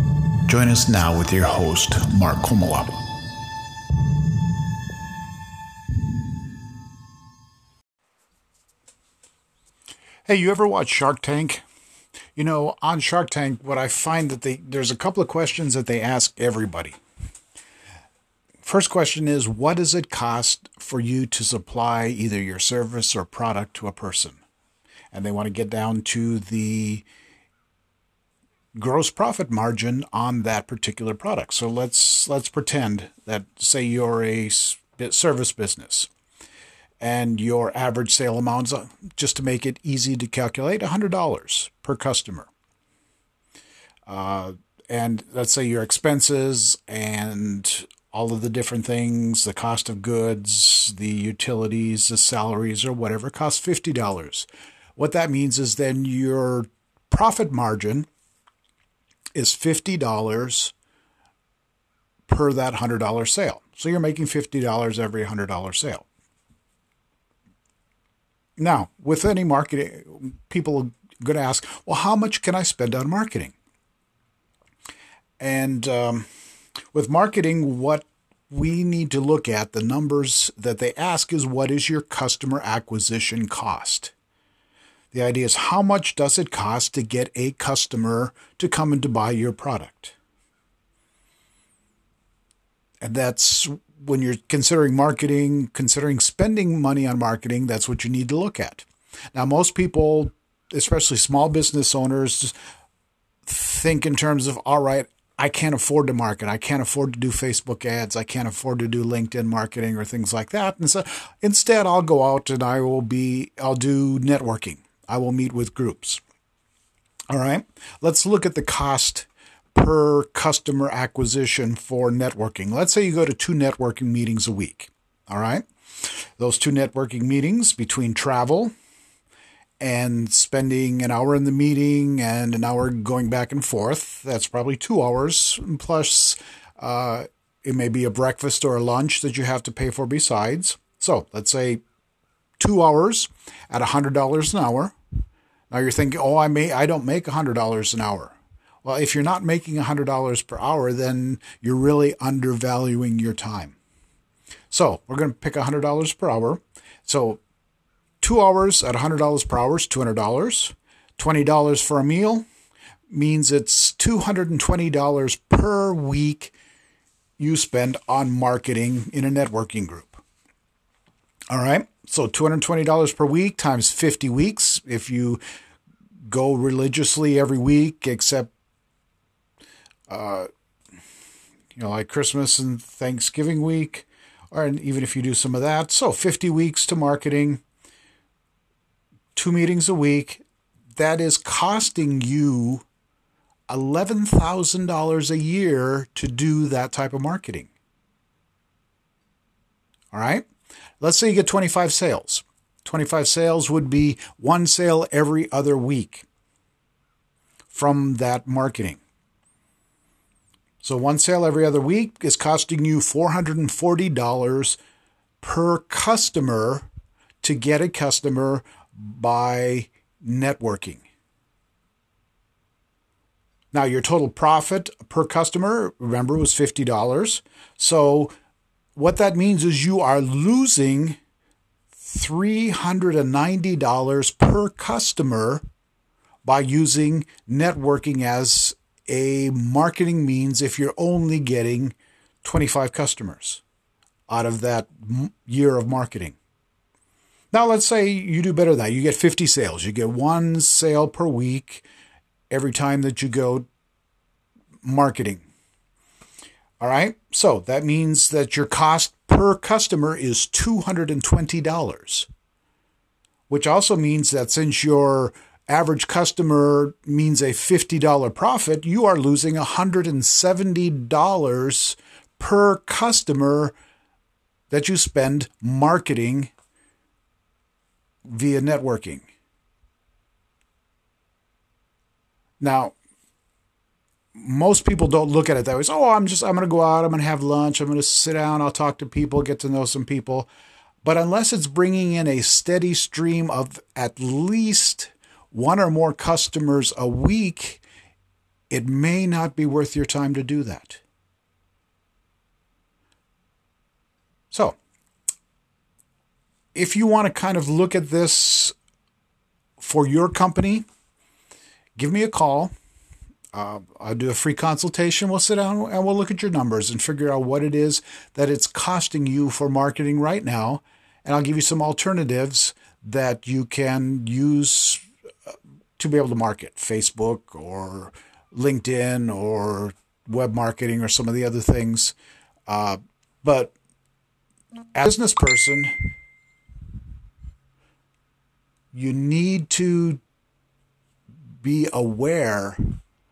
Join us now with your host, Mark Komola. Hey, you ever watch Shark Tank? You know, on Shark Tank, what I find that they there's a couple of questions that they ask everybody. First question is what does it cost for you to supply either your service or product to a person? And they want to get down to the gross profit margin on that particular product. So let's let's pretend that say you're a service business and your average sale amounts uh, just to make it easy to calculate $100 per customer. Uh, and let's say your expenses and all of the different things, the cost of goods, the utilities, the salaries, or whatever, costs $50. What that means is then your profit margin is $50 per that $100 sale. So you're making $50 every $100 sale. Now, with any marketing, people are going to ask, well, how much can I spend on marketing? And um, with marketing, what we need to look at the numbers that they ask is what is your customer acquisition cost? The idea is how much does it cost to get a customer to come and to buy your product? And that's when you're considering marketing, considering spending money on marketing, that's what you need to look at. Now, most people, especially small business owners, think in terms of, all right, I can't afford to market. I can't afford to do Facebook ads. I can't afford to do LinkedIn marketing or things like that. And so instead, I'll go out and I will be, I'll do networking. I will meet with groups. All right. Let's look at the cost per customer acquisition for networking. Let's say you go to two networking meetings a week. All right. Those two networking meetings between travel, and spending an hour in the meeting and an hour going back and forth. That's probably two hours. Plus, uh, it may be a breakfast or a lunch that you have to pay for besides. So let's say two hours at $100 an hour. Now you're thinking, oh, I may, I don't make $100 an hour. Well, if you're not making $100 per hour, then you're really undervaluing your time. So we're going to pick $100 per hour. So two hours at $100 per hour is $200. $20 for a meal means it's $220 per week you spend on marketing in a networking group. All right. So $220 per week times 50 weeks. If you go religiously every week, except, uh, you know, like Christmas and Thanksgiving week, or even if you do some of that. So 50 weeks to marketing two meetings a week, that is costing you $11,000 a year to do that type of marketing. All right? Let's say you get 25 sales. 25 sales would be one sale every other week from that marketing. So one sale every other week is costing you $440 per customer to get a customer by networking. Now, your total profit per customer, remember, was $50. So, what that means is you are losing $390 per customer by using networking as a marketing means if you're only getting 25 customers out of that year of marketing. Now, let's say you do better than that. You get 50 sales. You get one sale per week every time that you go marketing. All right. So that means that your cost per customer is $220, which also means that since your average customer means a $50 profit, you are losing $170 per customer that you spend marketing via networking. Now, most people don't look at it that way. Oh, I'm just I'm going to go out, I'm going to have lunch, I'm going to sit down, I'll talk to people, get to know some people. But unless it's bringing in a steady stream of at least one or more customers a week, it may not be worth your time to do that. So, if you want to kind of look at this for your company, give me a call. Uh, I'll do a free consultation. We'll sit down and we'll look at your numbers and figure out what it is that it's costing you for marketing right now. And I'll give you some alternatives that you can use uh, to be able to market Facebook or LinkedIn or web marketing or some of the other things. Uh, but as a business person, you need to be aware